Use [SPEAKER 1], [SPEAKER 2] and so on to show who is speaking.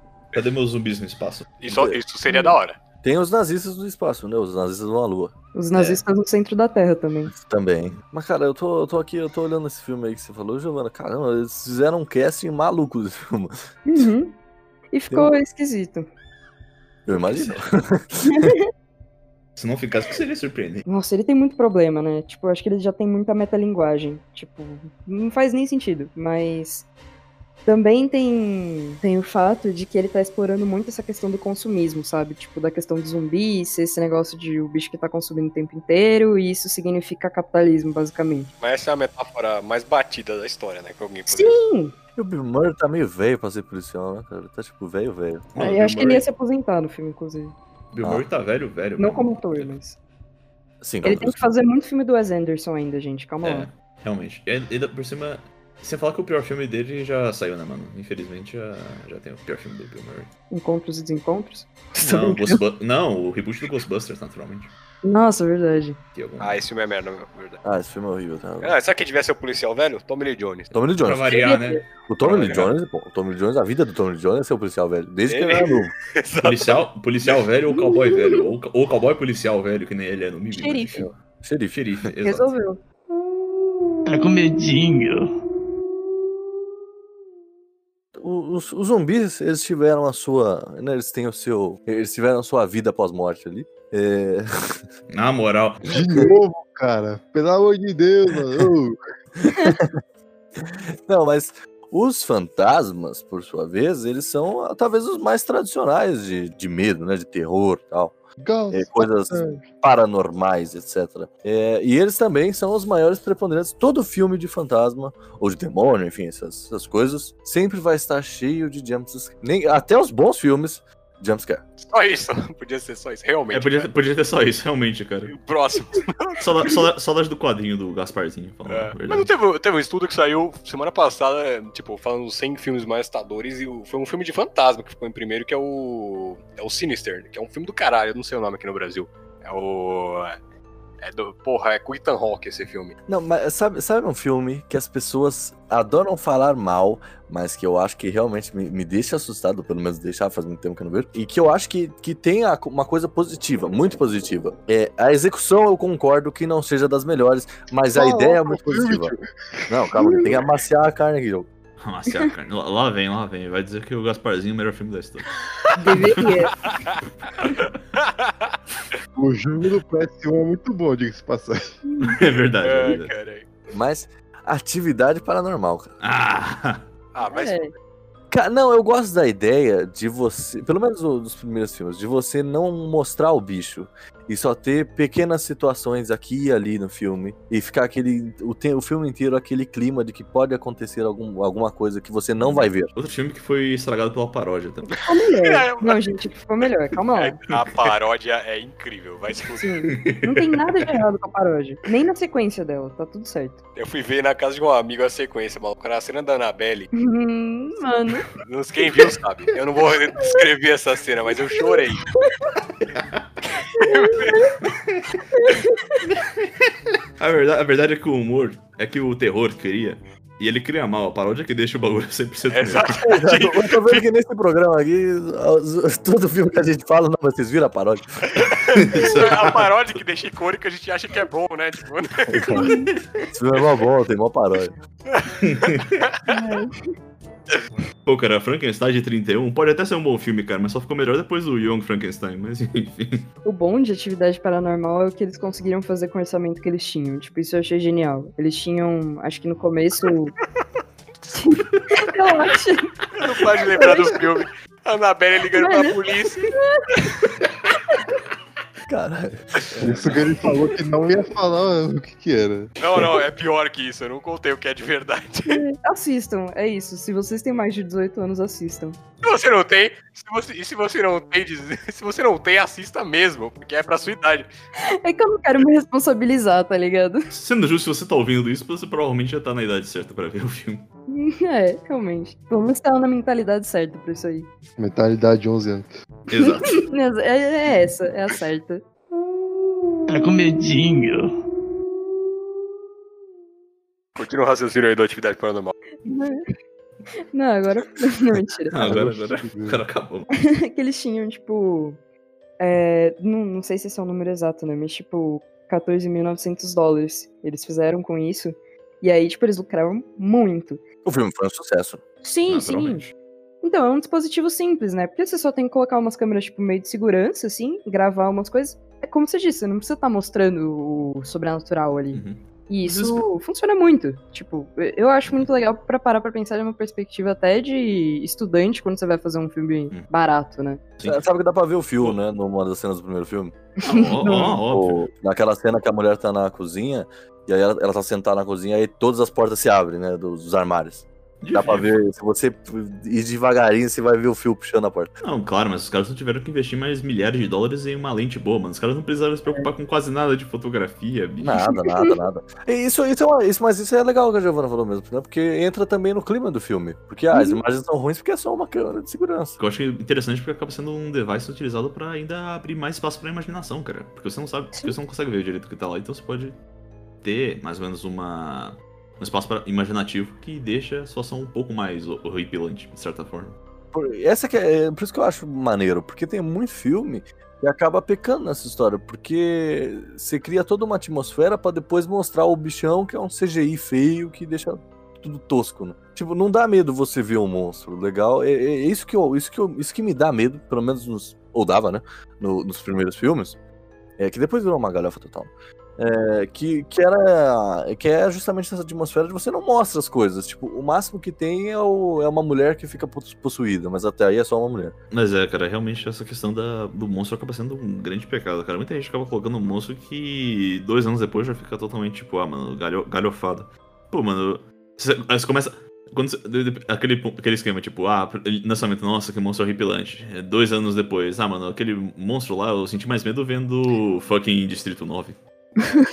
[SPEAKER 1] Cadê meus zumbis no espaço?
[SPEAKER 2] Isso, isso seria da hora.
[SPEAKER 3] Tem os nazistas no espaço, né? Os nazistas na Lua.
[SPEAKER 4] Os nazistas no centro da Terra também.
[SPEAKER 3] Também. Mas, cara, eu tô, eu tô aqui, eu tô olhando esse filme aí que você falou, Giovana. Caramba, eles fizeram um casting maluco desse filme.
[SPEAKER 4] Uhum. E ficou esquisito.
[SPEAKER 3] Eu imagino.
[SPEAKER 1] Se não ficasse, seria surpreendente.
[SPEAKER 4] Nossa, ele tem muito problema, né? Tipo, acho que ele já tem muita metalinguagem. Tipo, não faz nem sentido. Mas também tem, tem o fato de que ele tá explorando muito essa questão do consumismo, sabe? Tipo, da questão do zumbi, ser esse negócio de o bicho que tá consumindo o tempo inteiro, e isso significa capitalismo, basicamente.
[SPEAKER 2] Mas essa é a metáfora mais batida da história, né? Que alguém poderia.
[SPEAKER 4] Sim!
[SPEAKER 3] E o Bill Murray tá meio velho pra ser policial, né, cara? Tá tipo velho, velho.
[SPEAKER 1] Mano,
[SPEAKER 4] eu acho
[SPEAKER 1] Bill
[SPEAKER 4] que ele ia
[SPEAKER 1] Murray-
[SPEAKER 4] se aposentar no filme, inclusive.
[SPEAKER 1] Bill
[SPEAKER 3] Ah.
[SPEAKER 1] Murray tá velho, velho.
[SPEAKER 4] Não como ator, mas.
[SPEAKER 3] Sim,
[SPEAKER 4] Ele tem que fazer muito filme do Wes Anderson ainda, gente. Calma
[SPEAKER 1] É,
[SPEAKER 4] lá.
[SPEAKER 1] realmente. E ainda por cima, sem falar que o pior filme dele já saiu, né, mano? Infelizmente já, já tem o pior filme do Bill Murray.
[SPEAKER 4] Encontros e desencontros.
[SPEAKER 1] Não, não, o reboot do Ghostbusters, naturalmente.
[SPEAKER 4] Nossa, verdade.
[SPEAKER 2] Ah, esse filme é merda, meu, verdade.
[SPEAKER 3] Ah, esse filme é horrível, cara.
[SPEAKER 2] Ah, sabe quem devia ser o policial velho? Tommy Lee Jones.
[SPEAKER 3] Tommy Lee
[SPEAKER 1] Pra
[SPEAKER 3] Jones.
[SPEAKER 1] variar, né?
[SPEAKER 3] O Tommy
[SPEAKER 2] Pra
[SPEAKER 3] Lee. Jones, pô, o Tommy Lee Jones, a vida do Tommy Lee Jones é ser o policial velho. Desde que ele
[SPEAKER 2] Ele-
[SPEAKER 3] era novo.
[SPEAKER 1] Policial, policial velho ou cowboy velho. Ou, ou cowboy policial velho, que nem ele é no mínimo.
[SPEAKER 4] Xerife.
[SPEAKER 3] Xerife.
[SPEAKER 1] Xerife, exato.
[SPEAKER 4] Resolveu.
[SPEAKER 5] Tá com medinho.
[SPEAKER 3] Os, os zumbis, eles tiveram a sua. Né, eles têm o seu. Eles tiveram a sua vida pós-morte ali. É,
[SPEAKER 1] Na moral.
[SPEAKER 6] De novo, cara. Pelo amor de Deus, mano.
[SPEAKER 3] Não, mas os fantasmas, por sua vez, eles são ah, talvez os mais tradicionais de, de medo, né? De terror e tal. É, coisas paranormais, etc. É, e eles também são os maiores preponderantes. Todo filme de fantasma, ou de demônio, enfim, essas, essas coisas, sempre vai estar cheio de jumpscares. Nem, até os bons filmes, jumpscare.
[SPEAKER 2] Só isso. Podia ser só isso, realmente.
[SPEAKER 1] É, podia, podia ter só isso, realmente, cara.
[SPEAKER 2] Próximo.
[SPEAKER 1] Saudade, saudade, saudade do quadrinho do Gasparzinho. Falando
[SPEAKER 2] É. Mas não teve, teve um estudo que saiu semana passada, tipo, falando dos 100 filmes mais assustadores, e foi um filme de fantasma que ficou em primeiro, que é o. É o Sinister, que é um filme do caralho, eu não sei o nome aqui no Brasil. É o. É do. Porra, é com Ethan Hawke esse filme.
[SPEAKER 3] Não, mas sabe, sabe um filme que as pessoas adoram falar mal, mas que eu acho que realmente me, me deixa assustado, pelo menos deixar, faz muito tempo que eu não vejo, e que eu acho que, que tem uma coisa positiva, muito positiva. É, a execução eu concordo que não seja das melhores, mas a
[SPEAKER 6] Fala
[SPEAKER 3] ideia é muito positiva. Não, calma, tem que amaciar a carne aqui, jogo.
[SPEAKER 1] Nossa, a carne. Lá, lá vem, lá vem. Vai dizer que o Gasparzinho é o melhor filme da história.
[SPEAKER 4] Deveria.
[SPEAKER 6] O jogo do PS1 é muito bom, diga-se de passagem.
[SPEAKER 1] É verdade, é
[SPEAKER 2] É,
[SPEAKER 1] verdade.
[SPEAKER 2] caralho.
[SPEAKER 3] Mas atividade paranormal, cara.
[SPEAKER 1] Ah!
[SPEAKER 2] Ah, mas.
[SPEAKER 4] É.
[SPEAKER 3] Ca- Não, eu gosto da ideia de você, pelo menos dos primeiros filmes, de você não mostrar o bicho e só ter pequenas situações aqui e ali no filme e ficar aquele o, te- o filme inteiro aquele clima de que pode acontecer algum, alguma coisa que você não vai ver.
[SPEAKER 1] Outro filme que foi estragado pela paródia também.
[SPEAKER 4] Ficou melhor. Não, gente, ficou melhor. Calma lá.
[SPEAKER 2] É, a paródia é incrível, vai se fuder.
[SPEAKER 4] Sim. Não tem nada de errado com a paródia. Nem na sequência dela, tá tudo certo.
[SPEAKER 2] Eu fui ver na casa de um amigo a sequência, maluco. Era a cena da Annabelle.
[SPEAKER 4] Hum, mano.
[SPEAKER 2] Quem viu sabe. Eu não vou descrever essa cena, mas eu chorei.
[SPEAKER 1] A verdade, a verdade é que o humor é que o terror cria. E ele cria mal. A paródia que deixa o bagulho 100% melhor.
[SPEAKER 2] Exatamente.
[SPEAKER 3] Eu tô vendo que nesse programa aqui, todo filme que a gente fala, não, vocês viram a paródia.
[SPEAKER 2] a paródia que deixa icônica a gente acha que é bom, né? Tipo,
[SPEAKER 3] Esse filme é mó bom, tem mó paródia.
[SPEAKER 1] Pô, cara, Frankenstein de 31 pode até ser um bom filme, cara, mas só ficou melhor depois do Young Frankenstein, mas enfim.
[SPEAKER 4] O bom de atividade paranormal é o que eles conseguiram fazer com o orçamento que eles tinham. Tipo, isso eu achei genial. Eles tinham, acho que no começo. eu acho.
[SPEAKER 2] não pode lembrar do filme. A Anabelle ligando pra polícia.
[SPEAKER 3] Caralho.
[SPEAKER 6] Isso que ele falou que não ia falar o que que era.
[SPEAKER 2] Não, não, é pior que isso. Eu não contei o que é de verdade.
[SPEAKER 4] Assistam, é isso. Se vocês têm mais de 18 anos, assistam.
[SPEAKER 2] Se você não tem, se você, e se você não tem, se você não tem, assista mesmo, porque é pra sua idade.
[SPEAKER 4] É que eu não quero me responsabilizar, tá ligado?
[SPEAKER 1] Sendo justo, se você tá ouvindo isso, você provavelmente já tá na idade certa pra ver o filme.
[SPEAKER 4] É, realmente. Menos tá na mentalidade certa pra isso aí.
[SPEAKER 6] Mentalidade de 11 anos.
[SPEAKER 1] Exato.
[SPEAKER 4] É, é essa, é a certa.
[SPEAKER 5] Tá com medinho.
[SPEAKER 2] Continua o raciocínio aí da atividade paranormal.
[SPEAKER 4] Não, agora. Não, mentira.
[SPEAKER 1] Ah, agora, agora, agora acabou.
[SPEAKER 4] que eles tinham, tipo. é, não, não sei se esse é o número exato, né? Mas, tipo, 14.900 dólares. Eles fizeram com isso. E aí, tipo, eles lucraram muito.
[SPEAKER 3] O filme foi um sucesso.
[SPEAKER 4] Sim, sim. Então, é um dispositivo simples, né? Porque você só tem que colocar umas câmeras, tipo, meio de segurança, assim, gravar umas coisas. É como você disse, você não precisa estar mostrando o sobrenatural ali.
[SPEAKER 1] Uhum.
[SPEAKER 4] E isso funciona muito. Tipo, eu acho muito legal pra parar pra pensar de uma perspectiva até de estudante quando você vai fazer um filme barato, né?
[SPEAKER 3] É, Sabe que dá pra ver o fio, né? Numa das cenas do primeiro filme.
[SPEAKER 1] Ó, ó,
[SPEAKER 3] O- Naquela cena que a mulher tá na cozinha, e aí ela, ela tá sentada na cozinha, aí todas as portas se abrem, né? Dos, dos armários. Dá pra ver, se você ir devagarinho, você vai ver o fio puxando a porta.
[SPEAKER 1] Não, claro, mas os caras não tiveram que investir mais milhares de dólares em uma lente boa, mano. Os caras não precisaram se preocupar com quase nada de fotografia, bicho.
[SPEAKER 3] Nada, nada, nada. Isso, isso, é uma- isso, mas isso é legal que a Giovanna falou mesmo, né? Porque entra também no clima do filme. Porque ah, as imagens são ruins porque é só uma câmera de segurança.
[SPEAKER 1] Que eu acho interessante porque acaba sendo um device utilizado pra ainda abrir mais espaço pra imaginação, cara. Porque você não sabe, porque você não consegue ver direito o que tá lá, então você pode ter mais ou menos uma um espaço pra- imaginativo que deixa a situação um pouco mais ho- horripilante, de certa forma.
[SPEAKER 3] Por- Essa é, é por isso que eu acho maneiro, porque tem muito filme que acaba pecando nessa história, porque você cria toda uma atmosfera pra depois mostrar o bichão que é um CGI feio que deixa tudo tosco, né? Tipo, não dá medo você ver um monstro, legal? É, é isso que eu, isso que eu, isso que me dá medo, pelo menos nos, ou dava, né? No- nos primeiros filmes, é que depois virou uma galhofa total. É, que, que era que é justamente essa atmosfera de você não mostra as coisas. Tipo, o máximo que tem é, o- é uma mulher que fica pos- possuída, mas até aí é só uma mulher.
[SPEAKER 1] Mas é, cara, realmente essa questão da, do monstro acaba sendo um grande pecado, cara. Muita gente acaba colocando um monstro que dois anos depois já fica totalmente, tipo, ah, mano, galho, galhofado. Pô, mano, você, você começa. Quando você- aquele, aquele esquema, tipo, ah, lançamento, nossa, que monstro horripilante. É, Dois anos depois, ah, mano, aquele monstro lá, eu senti mais medo vendo fucking Distrito 9.